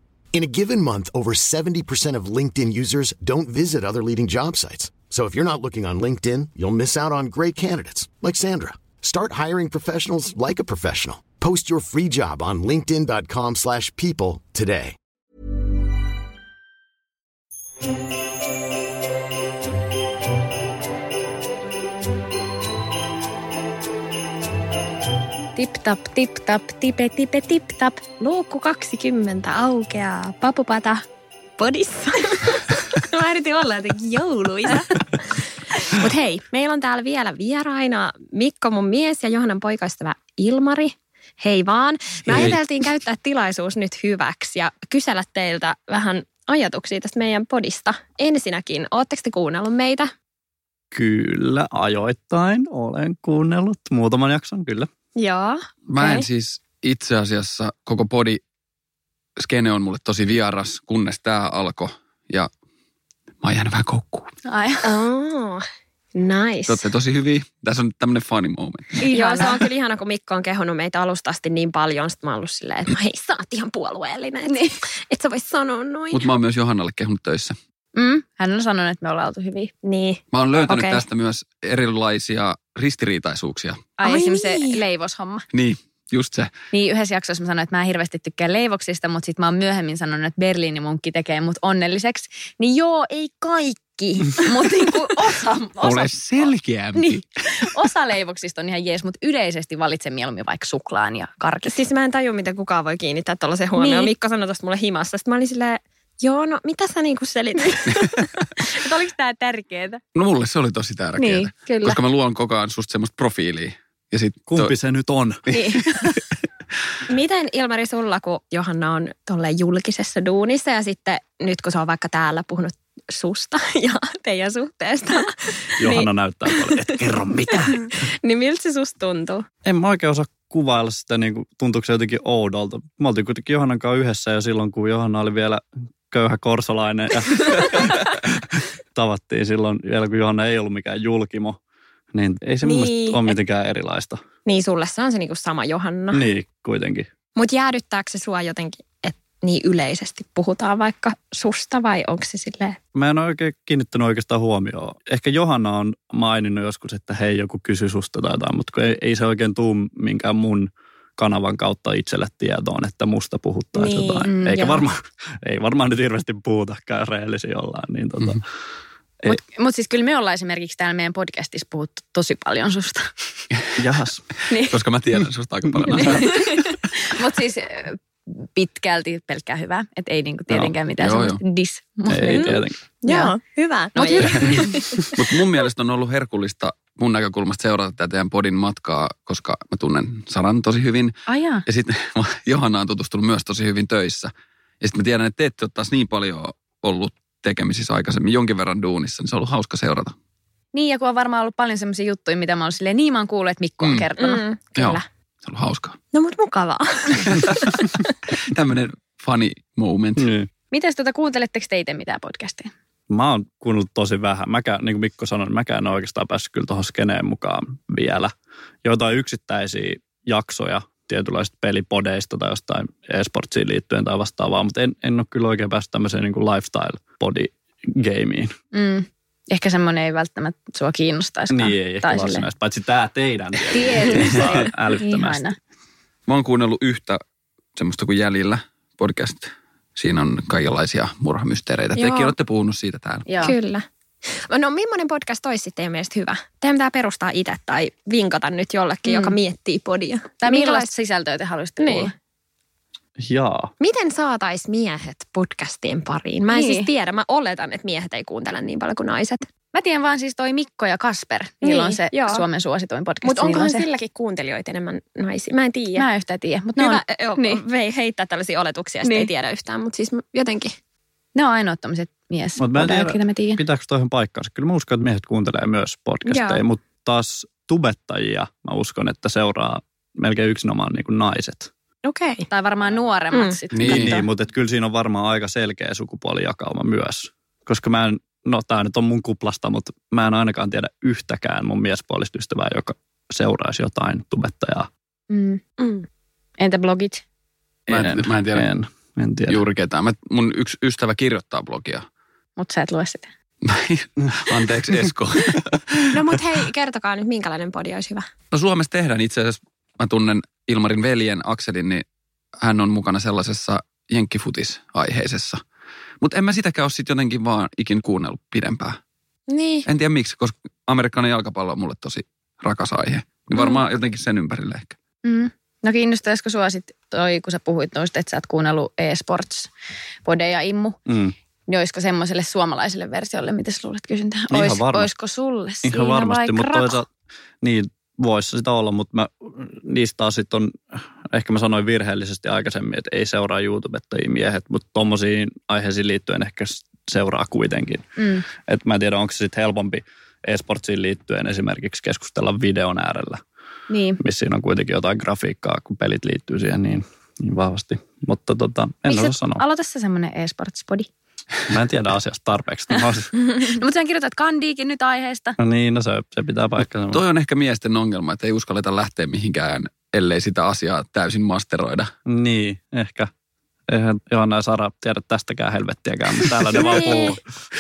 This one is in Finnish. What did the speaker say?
In a given month, over 70% of LinkedIn users don't visit other leading job sites. So if you're not looking on LinkedIn, you'll miss out on great candidates like Sandra. Start hiring professionals like a professional. Post your free job on linkedin.com/people slash people today. Tip tap, tip tap, tipe tipe tip tap. Luukku 20 aukeaa papupata podissa. Mä yritin olla jotenkin jouluisa. Mut hei, meillä on täällä vielä vieraina Mikko mun mies ja Johannan poikaystävä Ilmari. Hei vaan. Me Hei. ajateltiin käyttää tilaisuus nyt hyväksi ja kysellä teiltä vähän ajatuksia tästä meidän podista. Ensinnäkin, ootteko te kuunnellut meitä? Kyllä, ajoittain olen kuunnellut muutaman jakson, kyllä. Joo. Mä Okei. en siis itse asiassa, koko podi skene on mulle tosi vieras, kunnes tää alkoi. Ja mä oon jäänyt vähän koukkuun. Ai, Oh, nice. Te olette tosi hyviä. Tässä on tämmönen funny moment. Niin. Joo, se ihana. on kyllä ihana, kun Mikko on kehonut meitä alusta asti niin paljon. Sitten mä oon ollut silleen, että no hei, sä oot ihan puolueellinen. Et, Niin. et sä voi sanoa noin. Mutta mä oon myös Johannalle kehunut töissä. Mm, hän on sanonut, että me ollaan oltu hyviä. Niin. Mä oon löytänyt Okei. okay. tästä myös erilaisia ristiriitaisuuksia. Ai, Ai Ai semmoisen niin. niin. leivoshomma. Niin, just se. Niin yhdessä jaksossa mä sanoin, että mä en hirveästi tykkää leivoksista, mutta sitten mä oon myöhemmin sanonut, että Berliinimunkki tekee mut onnelliseksi. Niin joo, ei kaikki, mutta niinku osa, osa, Ole selkeämpi. niin, osa leivoksista on ihan jees, mutta yleisesti valitsen mieluummin vaikka suklaan ja karkis. Siis mä en tajua, miten kukaan voi kiinnittää tuollaisen huomioon. Niin. Niin. Mikko sanoi tosta mulle himassa. Sitten mä olin silleen, joo, no mitä sä niinku Niin, selitit? Että oliko tämä tärkeää? No mulle se oli tosi tärkeää. Niin, kyllä. Koska mä luon koko ajan susta semmoista profiilia. Ja sit Kumpi se nyt on? Niin. Miten Ilmari sulla, kun Johanna on tolleen julkisessa duunissa ja sitten nyt kun se on vaikka täällä puhunut susta ja teidän suhteesta, Johanna näyttää paljon, et kerro mitään. niin miltä se susta tuntuu? En mä oikein osaa kuvailla sitä, niin kuin, tuntuuko se jotenkin oudolta. Mä oltiin kuitenkin Johannan kanssa yhdessä jo silloin, kun Johanna oli vielä köyhä korsolainen. Ja tavattiin silloin vielä, kun Johanna ei ollut mikään julkimo. Niin ei se niin. mun Niin. mielestä ole mitenkään erilaista. Niin sulle se on se niinku sama Johanna. Niin, kuitenkin. Mutta jäädyttääkö se sua jotenkin, että niin yleisesti puhutaan vaikka susta vai onko se silleen? Mä en ole oikein kiinnittänyt oikeastaan huomioon. Ehkä Johanna on maininnut joskus, että hei, joku kysy susta tai jotain, mutta kun ei, ei se oikein tuu minkään mun kanavan kautta itselle tietoon, että musta puhuttaisiin Niin, niin, jotain. mm, Eikä joo. varmaan, ei varmaan nyt hirveästi puhutakaan rehellisiä ollaan. Niin tota, Mm. Mhm. Ei. Mutta mut siis kyllä me ollaan esimerkiksi täällä meidän podcastissa puhuttu tosi paljon susta. jahas. Niin. Koska mä tiedän susta aika paljon. Mutta siis äh, pitkälti pelkkää hyvää. Että ei niinku tietenkään mitään Joo, semmoista dis. ei tietenkään. Joo, hyvä. No Mut ei. Mutta mun mielestä on ollut herkullista mun näkökulmasta seurata tätä teidän podin matkaa, koska mä tunnen Saran tosi hyvin. Ajaa. Ja sitten Johanna on tutustunut myös tosi hyvin töissä. Ja sitten mä tiedän, että te ette ole taas niin paljon ollut tekemisissä aikaisemmin, jonkin verran duunissa, niin se on ollut hauska seurata. Niin, ja kun on varmaan ollut paljon semmoisia juttuja, mitä mä oon silleen, niin mä oon kuullut, että Mikko on Mm. kertonut. Mm. Joo, Kyllä. se on ollut hauskaa. No mut mukavaa. Tämmöinen funny moment. Niin. Mites tota, kuunteletteko te itse mitään podcastia? Mä oon kuunnellut tosi vähän. Mäkään, niin kuin Mikko sanoi, niin mäkään en ole oikeastaan päässyt kyllä tuohon skeneen mukaan vielä. Joitain yksittäisiä jaksoja tietynlaisista pelipodeista tai jostain e-sportsiin liittyen tai vastaavaa, mutta en, en ole kyllä oikein päässyt tämmöiseen niin lifestyle-podi gameiin. Mm. Ehkä semmoinen ei välttämättä sua kiinnostaisikaan. Niin ei ehkä Tai varsinaisesti, paitsi tämä teidän. Tietysti. Saa älyttömästi. Ihana. Mä oon kuunnellut yhtä semmoista kuin Jäljellä podcast. Siinä on kaikenlaisia murhamysteereitä. Joo. Tekin olette puhunut siitä täällä. Joo. Kyllä. No millainen podcast olisi sitten teidän mielestä hyvä? Teidän pitää perustaa itse tai vinkata nyt jollekin, mm. Mm. joka miettii podia. Millais- Tai millaista sisältöä te haluaisitte Niin. kuulla? Jaa. Miten saatais miehet podcastien pariin? Mä en Niin. siis tiedä, mä oletan, että miehet ei kuuntele niin paljon kuin naiset. Mä tiedän vaan siis toi Mikko ja Kasper. Niin, Niillä on se joo. Suomen suosituin podcast. Mutta Niillä onkohan on se. silläkin kuuntelijoita enemmän naisia? Mä en tiedä. Mä en yhtään tiedä, mutta No, ne on, Hyvä, joo, niin. niin. vei heittää tällaisia oletuksia, niin. Niin. ei tiedä yhtään, mutta siis jotenkin. ne on ainoat tommoset mies. Mut mä en podajat, tiedä- ketä mä tiedän. Pitääkö toihin paikkaansa? Kyllä mä uskon, että miehet kuuntelee myös Joo. podcasteja, mutta taas tubettajia mä uskon, että seuraa melkein yksinomaan niin kuin naiset. Okei. Okay. Tai varmaan nuoremmat Mm. mm. sitten. Niin. Niin, kattoo. niin mutta et kyllä siinä on varmaan aika selkeä sukupuolijakauma myös. Koska mä en, no tämä nyt on mun kuplasta, mutta mä en ainakaan tiedä yhtäkään mun miespuolista ystävää, joka seuraisi jotain tubettajaa. Mm. Mm. Entä blogit? Mä en- mä en tiedä. En, en tiedä. Juuri ketään. Mä, mun yksi ystävä kirjoittaa blogia. Mutta sä et lue sitä. Anteeksi Esko. No mut hei, kertokaa nyt, minkälainen podi olisi hyvä. No Suomessa tehdään itse asiassa, mä tunnen Ilmarin veljen Akselin, niin hän on mukana sellaisessa jenkkifutis-aiheisessa. Mutta en mä sitäkään ole sitten jotenkin vaan ikin kuunnellut pidempään. Niin. En tiedä miksi, koska amerikkalainen jalkapallo on mulle tosi rakas aihe. Niin varmaan jotenkin sen ympärille ehkä. Mm. No kiinnostaisiko sua sit toi, kun sä puhuit noista, että sä oot kuunnellut e-sports-podeja Immu, Mm. niin olisiko semmoiselle suomalaiselle versiolle, mitä sä luulet kysyntää? Ihan Ois, varma- olisiko sulle siinä Ihan varmasti, vaikka mutta rako? toisaalta, niin voisi sitä olla, mutta mä, niistä taas sit on, ehkä mä sanoin virheellisesti aikaisemmin, että ei seuraa YouTubettajia miehet, mutta tommosiin aiheisiin liittyen ehkä s- seuraa kuitenkin. Mm. Et mä en tiedä, onko se sitten helpompi esportsiin liittyen esimerkiksi keskustella videon äärellä, Niin. missä siinä on kuitenkin jotain grafiikkaa, kun pelit liittyy siihen niin, niin vahvasti. Mutta tota, en Miksi osaa et- sanoa. Aloita se semmoinen e-sports-podi. Mä en tiedä asiasta tarpeeksi. niin Mä olisin- No, mutta sä kirjoitat kandiikin nyt aiheesta. No niin, no se, se pitää paikkansa. Toi on ehkä miesten ongelma, että ei uskalleta lähteä mihinkään, ellei sitä asiaa täysin masteroida. Niin, ehkä. Eihän Johanna ja Sara tiedä tästäkään helvettiäkään, mutta täällä ne vaan puhuu.